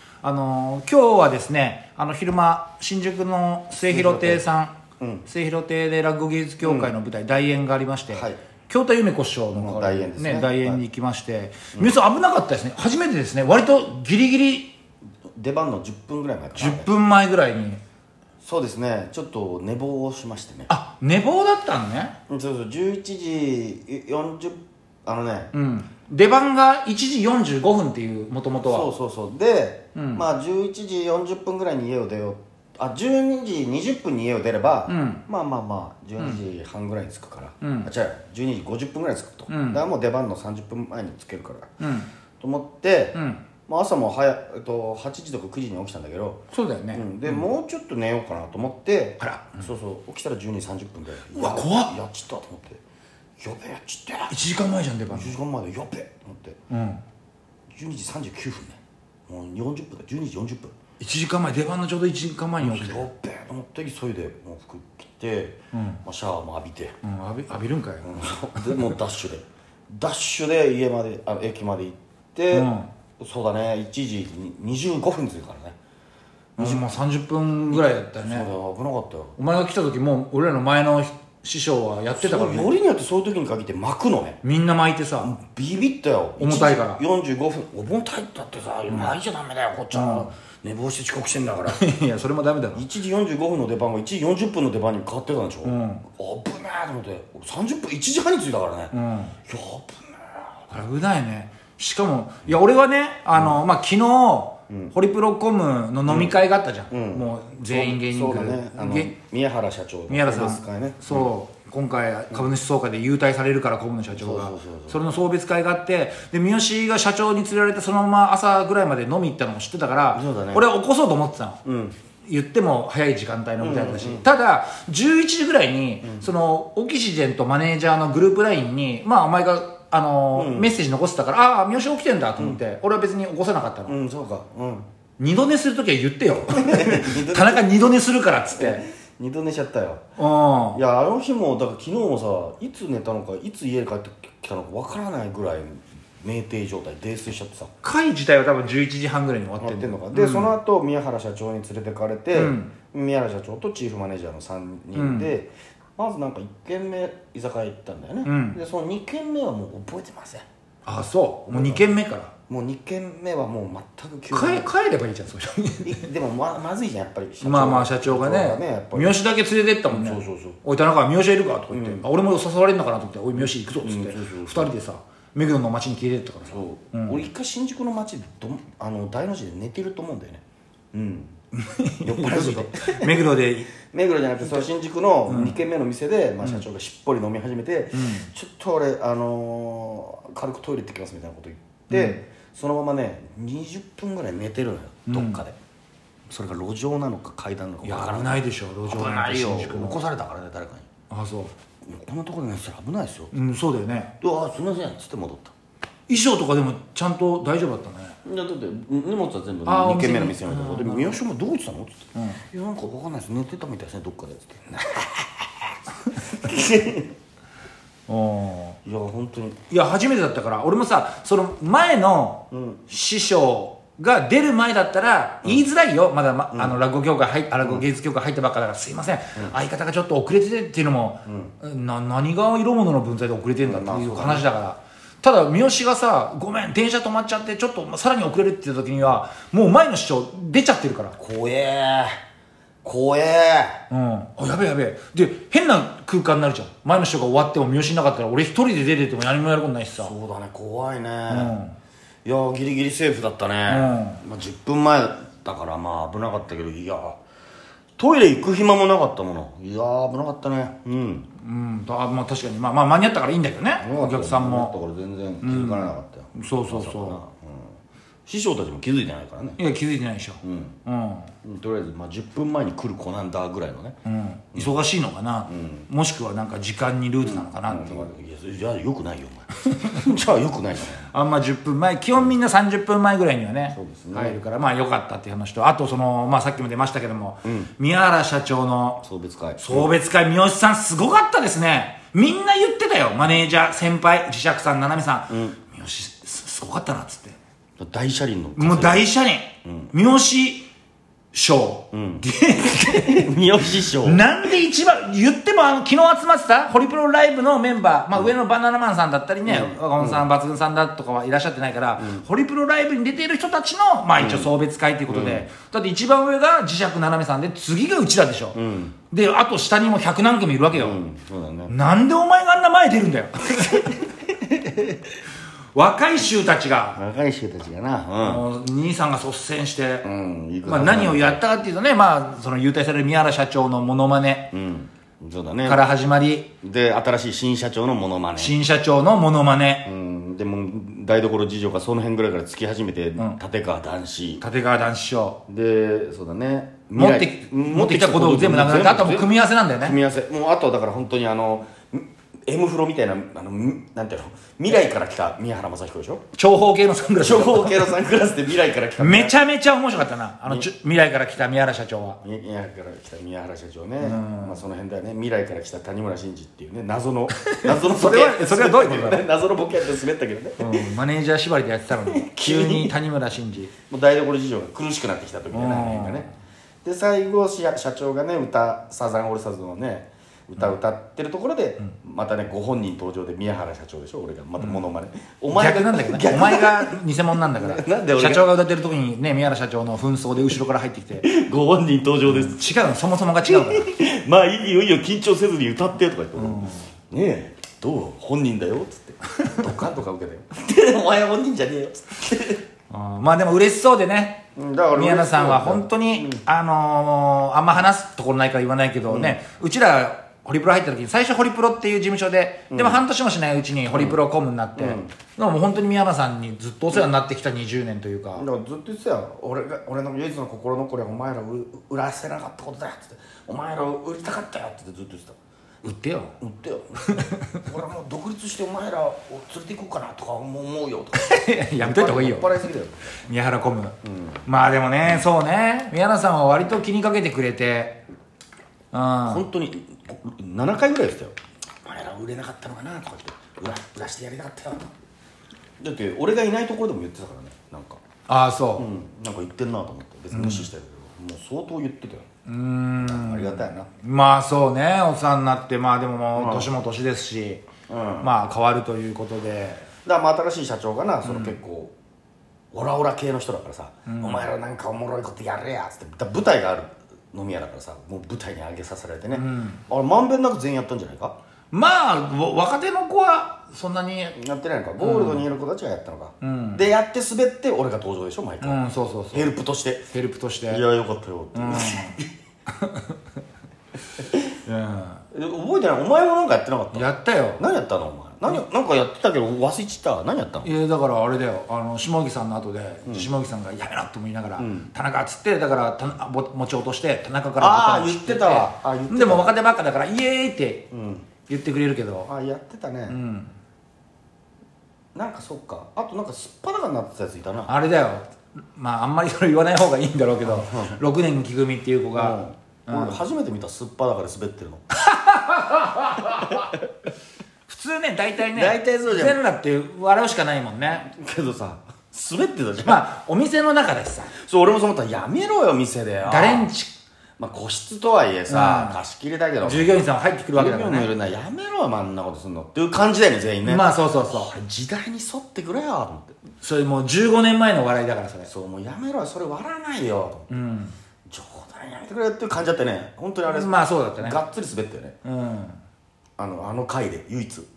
あのー今日はですね、あの、昼間、新宿の末広亭さん、末広亭で落語芸術協会の舞台、大演がありまして、はい京都夢子師匠の大演ですね大演に行きまして、皆さん危なかったですね、初めてですね、割とギリギリ出番の10分ぐらい前かな。 10分前ぐらいに、そうですね、ちょっと寝坊をしましてね。あ寝坊だったのね。うんそうそう、11時40、あのね、うん、出番が1時45分っていうもともとはそうそうそう。で、まあ11時40分ぐらいに家を出よう。あ、12時20分に家を出れば、まあまあまあ、12時半ぐらいに着くから。あ、違う、12時50分ぐらいに着くと。だからもう出番の30分前に着けるから。と思って、まあ朝も早く、えっと、8時とか9時に起きたんだけど、そうだよね、うんで、もうちょっと寝ようかなと思ってあらそうそう起きたら12時30分ぐらいうわ怖っやっちったと思ってやべえやっちった1時間前じゃん出番10時間前でやべえと思ってうん12時39分ねもう40分だ12時40分1時間前出番のちょうど1時間前に起きて、やべえと思って急いでもう服着て、まあ、シャワーも浴びて、うん、浴び浴びるんかい、でもうダッシュでダッシュで家まであの駅まで行って、そうだね1時に25分着いたからねうん、もう30分ぐらいだったよそうだねよ危なかったよお前が来た時もう俺らの前の師匠はやってたからそうよねりによってそういう時に限って巻くのねみんな巻いてさビビったよ重たいから45分重たいだってさ毎じゃダメだよこっちは、寝坊して遅刻してんだから いやそれもダメだろ1時45分の出番が1時40分の出番に変わってたんでしょ、うん危ねえと思って俺30分1時半に着いたからね、んやぶねあれ危ないねしかもいや俺はねあの、まあ昨日ホリプロコムの飲み会があったじゃん、もう全員芸人そうだねあのげ宮原社長の宮原さ送別会ん、ねそう、今回株主総会で優待されるからコムの社長がそうそうそうそれの送別会があってで三好が社長に連れられてそのまま朝ぐらいまで飲み行ったのも知ってたから、そうだね俺は起こそうと思ってたの、言っても早い時間帯のみたいだし、ただ11時ぐらいに、そのオキシジェンとマネージャーのグループ LINE にまあお前があのーメッセージ残してたからああー三好起きてんだと思って、俺は別に起こさなかったの、うんそうかうん二度寝するときは言 ってよ田中二度寝するからっつって二度寝しちゃったようんいやあの日もだから昨日もさいつ寝たのかいつ家に帰ってきたのかわからないぐらい酩酊状態泥酔しちゃってさ会自体は多分11時半ぐらいに終わってやってるんのかで、その後宮原社長に連れてかれて、宮原社長とチーフマネージャーの3人で、まずなんか1軒目居酒屋行ったんだよね、んでその2軒目はもう覚えてませんああそうもう2軒目からもう2軒目はもう全く記憶帰帰ればいいじゃんそれいでもままずいじゃんやっぱり社長まあまあ社長がねやっぱ三り好だけ連れてったもんねそうそうそうおい田中三好いるか?」とか言って、あ「俺も誘われるのかな?」と思って「おい三好行くぞ」っつって、うんそうそうそう2人でさ目黒の街に消えてったからさそう、俺一回新宿の街でどんあの大の字で寝てると思うんだよねうん 酔っ払いすぎて目黒で目黒じゃなくてその新宿の2軒目の店で、まあ、社長がしっぽり飲み始めて、ちょっと俺、あのー軽くトイレ行ってきますみたいなこと言って、そのままね20分ぐらい寝てるのよどっかで、それが路上なのか階段なのいかやわから危ないないでしょ路上危なんなていよ新宿起のこされたからね誰かにああそうこんなところで寝てたら危ないですよ、うんそうだよねでああすいませんっつって戻った衣装とかでもちゃんと大丈夫だったねいやだって荷物は全部あー2軒目の店に置いたで三好もどうしてたの?」っつって「いやなんかわかんないです寝てたみたいですねどっかで」っつって うんいや本当にいや初めてだったから俺もさその前の師匠が出る前だったら言いづらいよ、まだ、まあの落語協会入っあ落語芸術協会入ったばっかだから、すいません、相方がちょっと遅れててっていうのも、な何が色物の分際で遅れてんだっていう話だから、ただ三好がさごめん電車止まっちゃってちょっとまあさらに遅れるって言った時にはもう前の師匠出ちゃってるから怖え怖えうん、あやべえやべえで変な空間になるじゃん前の師匠が終わっても三好いなかったら俺一人で出てても何もやることないしさそうだね怖いね、いやギリギリセーフだったね、まあ、10分前だからまあ危なかったけどいやトイレ行く暇もなかったものいや危なかったねうんうん、あまあ確かに、まあ、まあ間に合ったからいいんだけどねお客さんもだから全然気づかれなかったよ、そうそうそう師匠たちも気づいてないからねいや気づいてないでしょ、うんうんうんとりあえず、まあ、10分前に来る子なんだぐらいのね、うん、忙しいのかな、もしくはなんか時間にルーツなのかな、いやそれじゃあよくないよお前 じゃあよくないじゃあんま10分前基本みんな30分前ぐらいにはねそうですね入るからまあ良かったっていう話とあとその、まあ、さっきも出ましたけども、宮原社長のん送別会送別会三好さんすごかったですねみんな言ってたよマネージャー先輩磁石さん七海さん、三好すすごかったなっつって大車輪のもう大車輪、三好賞、 三好師匠なんで一番言ってもあの昨日集まってたホリプロライブのメンバー、まあ、上のバナナマンさんだったりね若者、さん抜群さんだとかはいらっしゃってないから、ホリプロライブに出ている人たちの、まあ、一応送別会ということで、だって一番上が磁石斜めさんで次がうちらでしょ、であと下にも100何組いるわけよ、うんそうだねなんでお前があんな前出るんだよ若い衆たちが、若い人たちがなもう兄さんが率先して、うん、うん、いいまあ、何をやったかっていうとね、まあ、その優待される宮原社長のモノマネうんそうだねから始まり、で新しい新社長のモノマネ新社長のモノマうネ、んでもう台所事情がその辺ぐらいからつき始めて、立川談志立川談志師匠でそうだね持って持ってきた小道具全部なくなってあとはもう組み合わせなんだよ組ねみ合わせもうあとだから本当にあのん M フロみたいなあのんなんていうの未来から来た宮原雅彦でしょ長方形のサングラス長方形のサングラスで未来から来ためちゃめちゃ面白かったなあのちゅ未来から来た宮原社長は宮宮原から来た宮原社長ね、まあ、その辺だよね未来から来た谷村新司っていうね謎 の謎のそボケれはそれはどういうことだろ 謎のボケやって滑ったけどねうんマネージャー縛りでやってたのに 急に谷村新司もう台所事情が苦しくなってきた時だよねうんなんかねで最後しや社長がね歌サザンオールスターズのね歌歌ってるところで、またねご本人登場で宮原社長でしょ俺がまたモノマネ、お逆なんだけどねお前が偽物 なんだかなんでら俺が社長が歌ってる時にね宮原社長の紛争で後ろから入ってき て違ご本人登場です、うのそもそもが違うからまあいいよいいよ緊張せずに歌ってとか言って、ねえどう本人だよっつってドカンとか受けた よでお前は本人じゃねえよっつってうんまあでも嬉しそうでねうんだから嬉しそう宮野さんは本当に、あのーあんま話すところないから言わないけどね、うちらホリプロ入った時に最初ホリプロっていう事務所で、でも半年もしないうちにホリプロコムになって、でももう本当に宮野さんにずっとお世話になってきた20年というか、だからずっと言ってたよ俺が俺の唯一の心残りはお前らを売売らせなかったことだよっつってお前らを売りたかったよっつってずっと言ってた売ってよ 売ってよ 俺はもう独立してお前らを連れて行こうかなとか思うよとか やめといた方がいいよ酔っ払いすぎだよ宮原コム、まあでもねそうね宮野さんは割と気にかけてくれてうん本当に7回ぐらいでしたよお前ら売れなかったのかなとか言って売ら売らしてやりたかったよとかだって俺がいないところでも言ってたからねなんかああそうう、んなんか言ってんなと思って別に無視したけど、もう相当言ってたようんありがたいなまあそうねお世話になってまあでももう年も年ですし、うんまあ変わるということでだからまあ新しい社長がなその結構、オラオラ系の人だからさ、お前らなんかおもろいことやれや」っつってだから舞台がある飲み屋だからさもう舞台に上げさせられてね、あれまんべんなく全員やったんじゃないかまあわ若手の子はそんなにやってないのかゴールドにいる子たちはやったのか、でやって滑って俺が登場でしょ毎う回、んそうそうそうヘルプとしてヘルプとし「いやてよかったよ」って、うんえ覚えてないお前もなんかやってなかったやったよ何やったのお前何なんかやってたけど忘れちった何やったのいやだからあれだよあの下木さんの後で、下木さんが「やめろ」とも言いながら「田中」っつってだからたなぼ持ち落として田中からボあータンを言ってたわあ言ってたでも若手ばっかだから「イエーイ!」って言ってくれるけど、あやってたね、んなんかそっかあとなんかすっぱだかになってたやついたなあれだよまああんまりそれ言わない方がいいんだろうけど6年木組っていう子が、うん俺初めて見たすっぱだから 滑ってるの普通ね大体ね大体そうじゃん全裸って笑うしかないもんねけどさ滑ってたじゃん、まあお店の中でさそう俺もそう思ったやめろよ店でよ 誰んちまあ個室とはいえさ、貸し切りだけど従業員さんは入ってくるわけだか従ら業員もねいるなやめろよあんなことすんのっていう感じだよね全員ね、まあそうそうそう時代に沿ってくれよと思ってそれもう15年前の笑いだからそれそうもうやめろよそれ割らないよと思って、冗談やめてくれよっていう感じだってね本当にあれ、まあそうだったねがっつり滑ったよねうんあのあの回で唯一